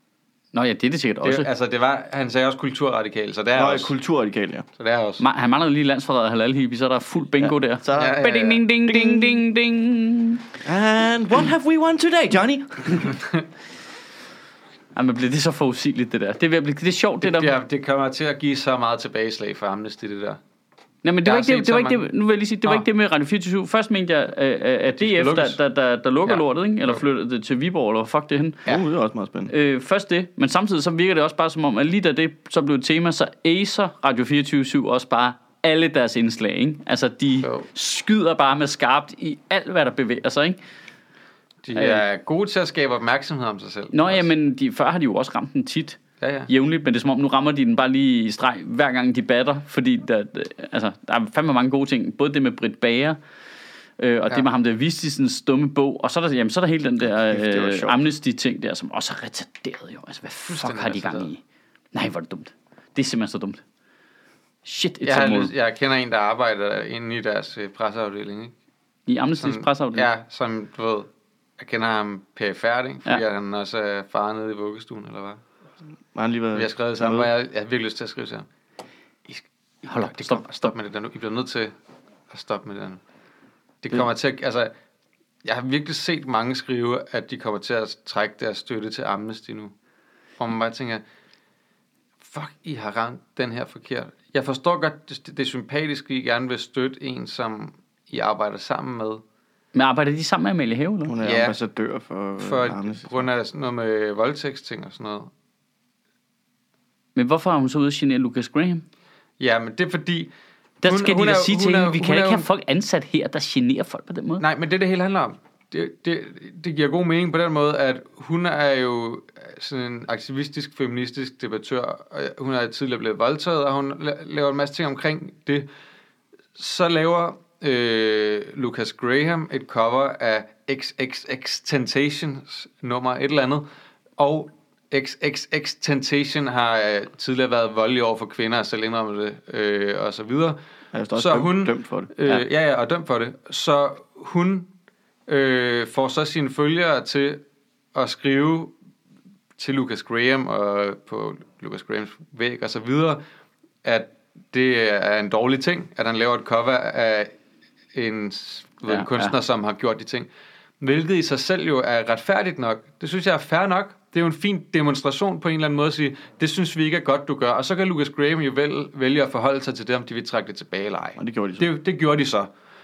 Nå ja, det er det sikkert også. Det, altså, det var, han sagde også kulturradikal, så det er Nå, også. kulturradikal, ja. så det er også. Ma- han manglede lige landsforræder halal hippie, så er der fuld bingo ja. der. Så, ja, Ja, ja. ja. Ding, ding, ding, ding, ding, ding. And what have we won today, Johnny? Ej, men bliver det så forudsigeligt, det der? Det er, ved at blive, det er sjovt, det, det der. Ja, det kommer til at give så meget tilbageslag for Amnesty, det der. Nej, men det Jeg var har ikke det, set det, var så ikke det, mange. nu vil jeg lige sige, det var Nå. ikke det med Radio 24 Først mente jeg, øh, øh, at DF, skulle der, lukkes. der, der, der lukker ja. Ja. lortet, ikke? eller flytter det til Viborg, eller fuck det hen. Ja. Uh, det er også meget spændende. Øh, først det, men samtidig så virker det også bare som om, at lige da det så blev et tema, så acer Radio 24 også bare alle deres indslag, ikke? Altså, de Jo. skyder bare med skarpt i alt, hvad der bevæger sig, ikke? De Ja, ja. ja. er gode til at skabe opmærksomhed om sig selv. Nå Også. ja, men de, før har de jo også ramt den tit. Ja, ja. jævnligt, men det er som om, nu rammer de den bare lige i streg, hver gang de batter, fordi der, altså, der er fandme mange gode ting, både det med Britt Bager, øh, og ja. Ja. det med ham der Vistisens dumme bog, og så er der, jamen, så er der hele den der Kæft, det var øh, sjovt. amnesty-ting der, som også er retarderet jo. Altså, hvad fuck Fuldstændig har de gang retarderet. i? Nej, hvor er det dumt. Det er simpelthen så dumt. Shit, it's Jeg, a har, mole. lyst- jeg kender en, der arbejder inde i deres øh, presseafdeling. Ikke? I Amnesty's presseafdeling. Ja, som du ved, jeg kender ham pæfærdig, fordi Ja. ja. han også er far nede i vuggestuen, eller hvad? Har han lige været... Vi har skrevet sammen, og jeg, jeg har virkelig lyst til at skrive til ham. I, sk- I, Hold op, det stop, kommer, stop med det der nu. I bliver nødt til at stoppe med det der nu. Det kommer til at, altså, jeg har virkelig set mange skrive, at de kommer til at trække deres støtte til Amnesty nu. Hvor man bare tænker, fuck, I har ramt den her forkert. Jeg forstår godt, det, det er sympatisk, at I gerne vil støtte en, som I arbejder sammen med. Men arbejder de sammen med Amalie Have, eller? Hun er Ja. ambassadør for, Øh, øh, For, for Amnesty. på grund af sådan noget med voldtægtsting og sådan noget. Men hvorfor har hun så ude at genere Lucas Graham? Ja, men det er fordi... Der skal hun, de da er- sige til hun er- hende, vi hun kan er ikke jo- have folk ansat her, der generer folk på den måde. Nej, men det, det hele handler om, det, det, det giver god mening på den måde, at hun er jo sådan en aktivistisk, feministisk debattør. og Hun er tidligere blevet voldtaget, og hun la- laver en masse ting omkring det. Så laver øh, Lucas Graham et cover af XXX Temptations nummer et eller andet, og XXX Temptation har øh, tidligere været voldelig over for kvinder, og selv indrømmet det, øh, og så videre. Ja, hvis der så også er er dømt- hun dømt for det. Øh, Ja. ja. ja, ja, og dømt for det. Så hun øh, får så sine følgere til at skrive til Lucas Graham og på Lucas Grahams væg og så videre, at det er en dårlig ting, at han laver et cover af en, du ved, Ja, en kunstner, ja. som har gjort de ting. Hvilket i sig selv jo er retfærdigt nok. Det synes jeg er fair nok. Det er jo en fin demonstration på en eller anden måde at sige, det synes vi ikke er godt, du gør. Og så kan Lucas Graham jo vel, vælge at forholde sig til det, om de vil trække det tilbage eller ej. Og det gjorde de så. Det, det gjorde de så.